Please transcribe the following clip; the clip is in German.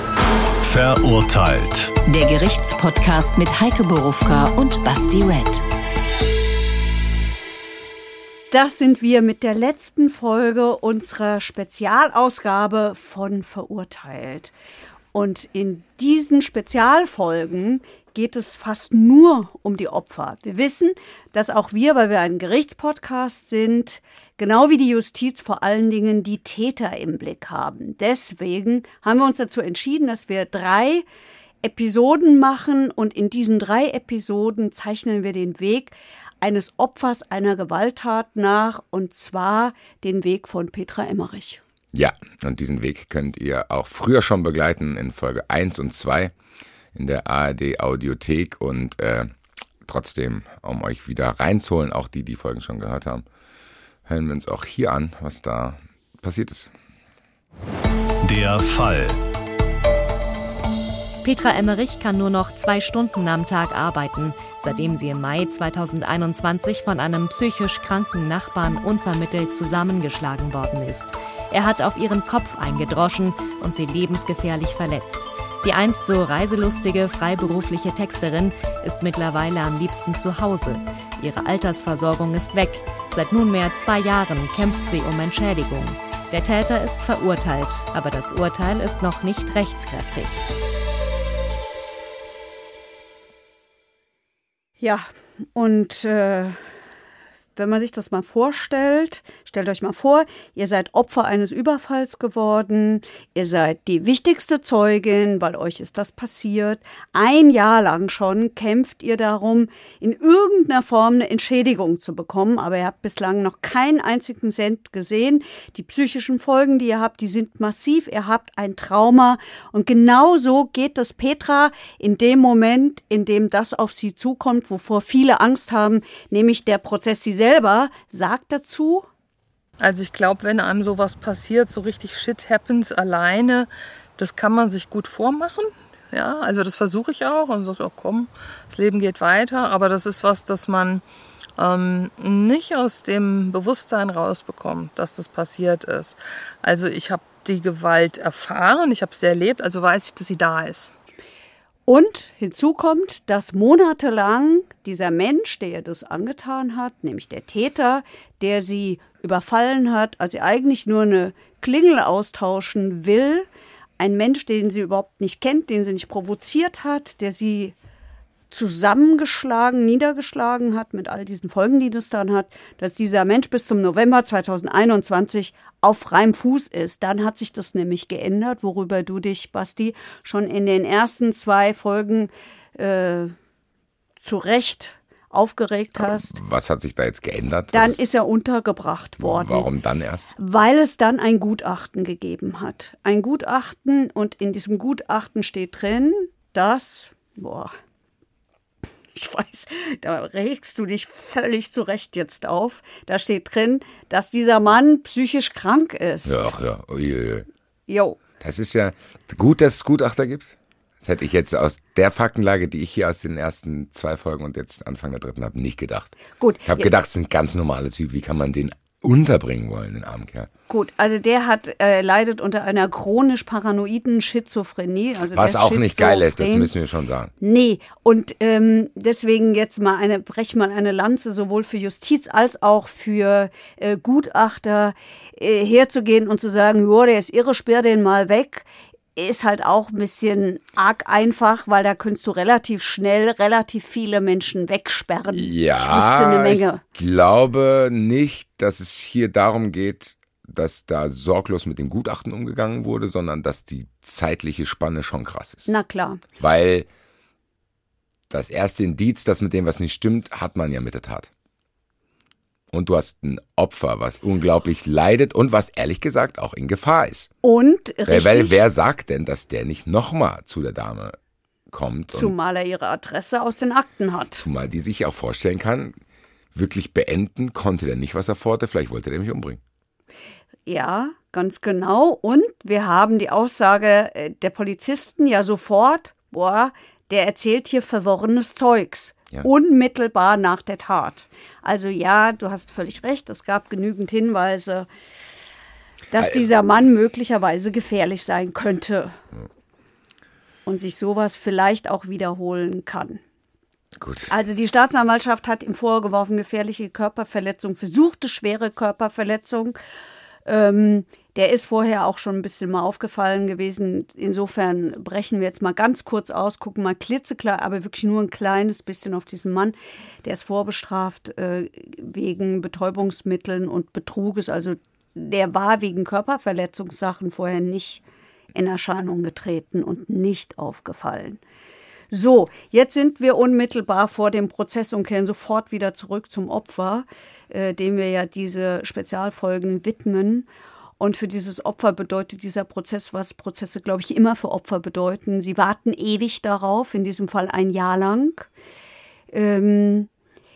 Verurteilt. Der Gerichtspodcast mit Heike Borufka und Basti Red. Das sind wir mit der letzten Folge unserer Spezialausgabe von Verurteilt. Und in diesen Spezialfolgen geht es fast nur um die Opfer. Wir wissen, dass auch wir, weil wir ein Gerichtspodcast sind, genau wie die Justiz vor allen Dingen die Täter im Blick haben. Deswegen haben wir uns dazu entschieden, dass wir drei Episoden machen und in diesen drei Episoden zeichnen wir den Weg eines Opfers einer Gewalttat nach und zwar den Weg von Petra Emmerich. Ja, und diesen Weg könnt ihr auch früher schon begleiten in Folge 1 und 2 in der ARD Audiothek und äh, trotzdem, um euch wieder reinzuholen, auch die, die Folgen schon gehört haben, hören wir uns auch hier an, was da passiert ist. Der Fall. Petra Emmerich kann nur noch zwei Stunden am Tag arbeiten, seitdem sie im Mai 2021 von einem psychisch kranken Nachbarn unvermittelt zusammengeschlagen worden ist. Er hat auf ihren Kopf eingedroschen und sie lebensgefährlich verletzt. Die einst so reiselustige freiberufliche Texterin ist mittlerweile am liebsten zu Hause. Ihre Altersversorgung ist weg. Seit nunmehr zwei Jahren kämpft sie um Entschädigung. Der Täter ist verurteilt, aber das Urteil ist noch nicht rechtskräftig. Ja, und äh, wenn man sich das mal vorstellt, stellt euch mal vor, ihr seid Opfer eines Überfalls geworden, ihr seid die wichtigste Zeugin, weil euch ist das passiert. Ein Jahr lang schon kämpft ihr darum, in irgendeiner Form eine Entschädigung zu bekommen, aber ihr habt bislang noch keinen einzigen Cent gesehen. Die psychischen Folgen, die ihr habt, die sind massiv. Ihr habt ein Trauma und genau so geht es Petra in dem Moment, in dem das auf sie zukommt, wovor viele Angst haben, nämlich der Prozess sie selbst selber sagt dazu. Also ich glaube, wenn einem sowas passiert, so richtig Shit happens alleine, das kann man sich gut vormachen. Ja, also das versuche ich auch und sage, oh komm, das Leben geht weiter. Aber das ist was, das man ähm, nicht aus dem Bewusstsein rausbekommt, dass das passiert ist. Also ich habe die Gewalt erfahren, ich habe sie erlebt, also weiß ich, dass sie da ist. Und hinzu kommt, dass monatelang dieser Mensch, der ihr das angetan hat, nämlich der Täter, der sie überfallen hat, als sie eigentlich nur eine Klingel austauschen will, ein Mensch, den sie überhaupt nicht kennt, den sie nicht provoziert hat, der sie zusammengeschlagen, niedergeschlagen hat mit all diesen Folgen, die das dann hat, dass dieser Mensch bis zum November 2021 auf freiem Fuß ist. Dann hat sich das nämlich geändert, worüber du dich, Basti, schon in den ersten zwei Folgen äh, zu Recht aufgeregt hast. Was hat sich da jetzt geändert? Dann ist er untergebracht worden. Warum dann erst? Weil es dann ein Gutachten gegeben hat. Ein Gutachten und in diesem Gutachten steht drin, dass, boah, ich weiß, da regst du dich völlig zurecht jetzt auf. Da steht drin, dass dieser Mann psychisch krank ist. Ja, ach ja. Uiuiui. Jo. Das ist ja gut, dass es Gutachter gibt. Das hätte ich jetzt aus der Faktenlage, die ich hier aus den ersten zwei Folgen und jetzt Anfang der dritten habe, nicht gedacht. Gut. Ich habe gedacht, es sind ganz normale Typen. Wie kann man den unterbringen wollen, den armen Kerl? Gut, also der hat äh, leidet unter einer chronisch paranoiden Schizophrenie. Also Was auch nicht geil ist, das müssen wir schon sagen. Nee, und ähm, deswegen jetzt mal eine, brech mal eine Lanze sowohl für Justiz als auch für äh, Gutachter äh, herzugehen und zu sagen, jo, der ist irre, sperr den mal weg ist halt auch ein bisschen arg einfach, weil da könntest du relativ schnell relativ viele Menschen wegsperren. Ja, ich wüsste eine Menge. Ich glaube nicht, dass es hier darum geht, dass da sorglos mit dem Gutachten umgegangen wurde, sondern dass die zeitliche Spanne schon krass ist. Na klar. Weil das erste Indiz, dass mit dem was nicht stimmt, hat man ja mit der Tat und du hast ein Opfer, was unglaublich leidet und was ehrlich gesagt auch in Gefahr ist. Und richtig, weil, wer sagt denn, dass der nicht nochmal zu der Dame kommt? Zumal er ihre Adresse aus den Akten hat. Zumal die sich auch vorstellen kann, wirklich beenden konnte der nicht, was er vorhatte. Vielleicht wollte er mich umbringen. Ja, ganz genau. Und wir haben die Aussage äh, der Polizisten ja sofort, boah, der erzählt hier verworrenes Zeugs. Ja. Unmittelbar nach der Tat. Also ja, du hast völlig recht, es gab genügend Hinweise. dass dieser Mann möglicherweise gefährlich sein könnte und sich sowas vielleicht auch wiederholen kann. Gut. Also die Staatsanwaltschaft hat ihm vorgeworfen, gefährliche Körperverletzung, versuchte schwere Körperverletzung. Ähm, der ist vorher auch schon ein bisschen mal aufgefallen gewesen. Insofern brechen wir jetzt mal ganz kurz aus, gucken mal klitzeklar, aber wirklich nur ein kleines bisschen auf diesen Mann. Der ist vorbestraft äh, wegen Betäubungsmitteln und Betruges. Also der war wegen Körperverletzungssachen vorher nicht in Erscheinung getreten und nicht aufgefallen. So, jetzt sind wir unmittelbar vor dem Prozess und kehren sofort wieder zurück zum Opfer, äh, dem wir ja diese Spezialfolgen widmen. Und für dieses Opfer bedeutet dieser Prozess, was Prozesse, glaube ich, immer für Opfer bedeuten. Sie warten ewig darauf, in diesem Fall ein Jahr lang. Ähm,